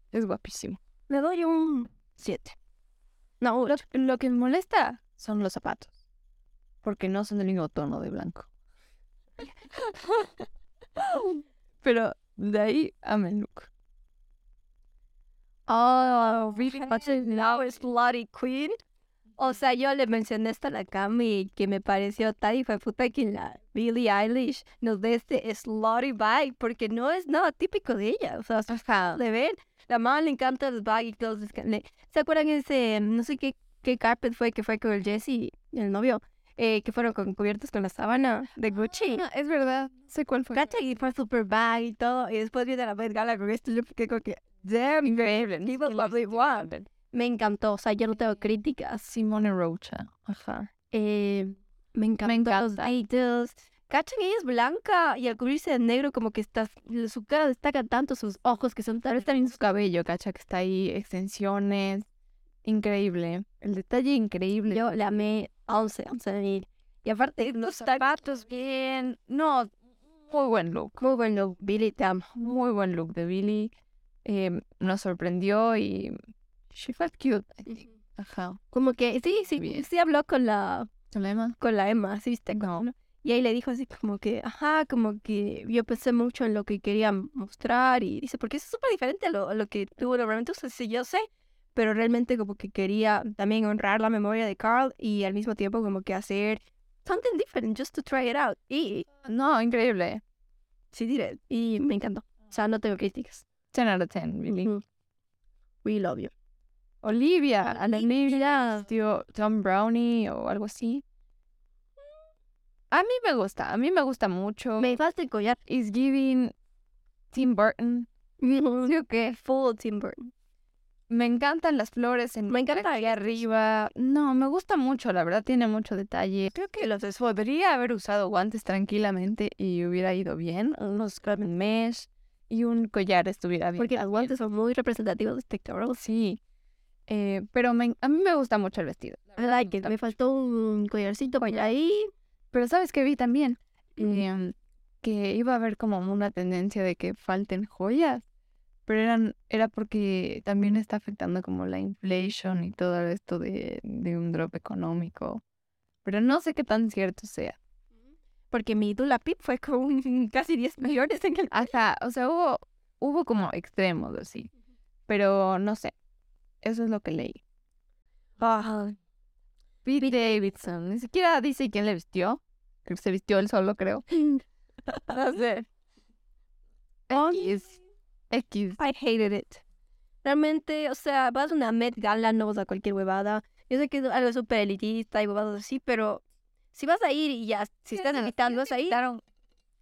Es guapísimo. le doy un 7. No, lo, lo que me molesta son los zapatos. Porque no son del mismo tono de blanco. Pero de ahí, amo el look. Oh, really fucking now is bloody queen. O sea, yo le mencioné esto a la Cami que me pareció tan hija de puta que la Billie Eilish nos dé este slutty vibe porque no es nada típico de ella. O sea, Ajá. de ver, la mamá le encanta los baggy clothes. es que le- ¿Se acuerdan ese, mm, no sé qué, qué carpet fue que fue con el Jesse y el novio? Eh, que fueron con- cubiertos con la sábana de Gucci. Ah, es verdad. Sé cuál fue. Cacha y fue super bad y todo. Y después viene la Met Gala con esto. Yo porque como que, damn, Increíble. he was lovely one. Me encantó. O sea, yo no tengo críticas. Simone Rocha. Ajá. Eh, me encantó los encanta. idols. Cacha que ella es blanca y al cubrirse de negro, como que está, su cara destaca tanto sus ojos que son Pero tan. está bien su cabello, cacha, que está ahí, extensiones. Increíble. El detalle increíble. Yo la amé 11, 11 de mil. Y aparte, no está zapatos bien. No, Mm, muy buen look. muy bueno, Billy Tam. Muy buen look de Billy. Eh, nos sorprendió y. She felt cute. I think. Ajá. Como que sí, sí, Bien. sí habló con la, ¿Solema? con la Emma, ¿sí viste? No. Y ahí le dijo así como que, ajá, como que yo pensé mucho en lo que quería mostrar y dice, porque es súper diferente a lo, a lo que tú normalmente usas, sí, yo sé, pero realmente como que quería también honrar la memoria de Carl y al mismo tiempo como que hacer something different just to try it out. Y No, increíble. sí, diré, y me encantó. O sea, no tengo críticas. 10 out of 10, Billy. Ujú. We love you. Olivia, a la Olivia, tío Tom Brownie o algo así. Mm. A mí me gusta, a mí me gusta mucho. Me falta el collar. Is giving Tim Burton. ¿Sí qué? Full Tim Burton. Me encantan las flores en Me encanta aquí arriba. No, me gusta mucho, la verdad tiene mucho detalle. Creo que los es- podría haber usado guantes tranquilamente y hubiera ido bien. Unos crop and mesh y un collar estuviera bien. Porque las también. guantes son muy representativos de este cabrón. Sí. Eh, pero me- a mí me gusta mucho el vestido. I like it. Me faltó un collarcito por ahí. Pero sabes que vi también Mm. Em, que iba a haber como una tendencia de que falten joyas, pero eran, era porque también está afectando como la inflación y todo esto de, de un drop económico. Pero no sé qué tan cierto sea. Porque mi Dula Pip fue con un- casi 10 millones en el... Ajá, o sea, hubo, hubo como extremos así, pero no sé. Eso es lo que leí. Pete Davidson, ni siquiera dice quién le vistió. Creo que se vistió él solo, creo. no sé. X. X. I hated it. Realmente, o sea, vas a una Met Gala, no vas a cualquier huevada. Yo sé que es algo súper elitista y huevadas así, pero si vas a ir y ya, si estás invitando, vas a ir. Claro.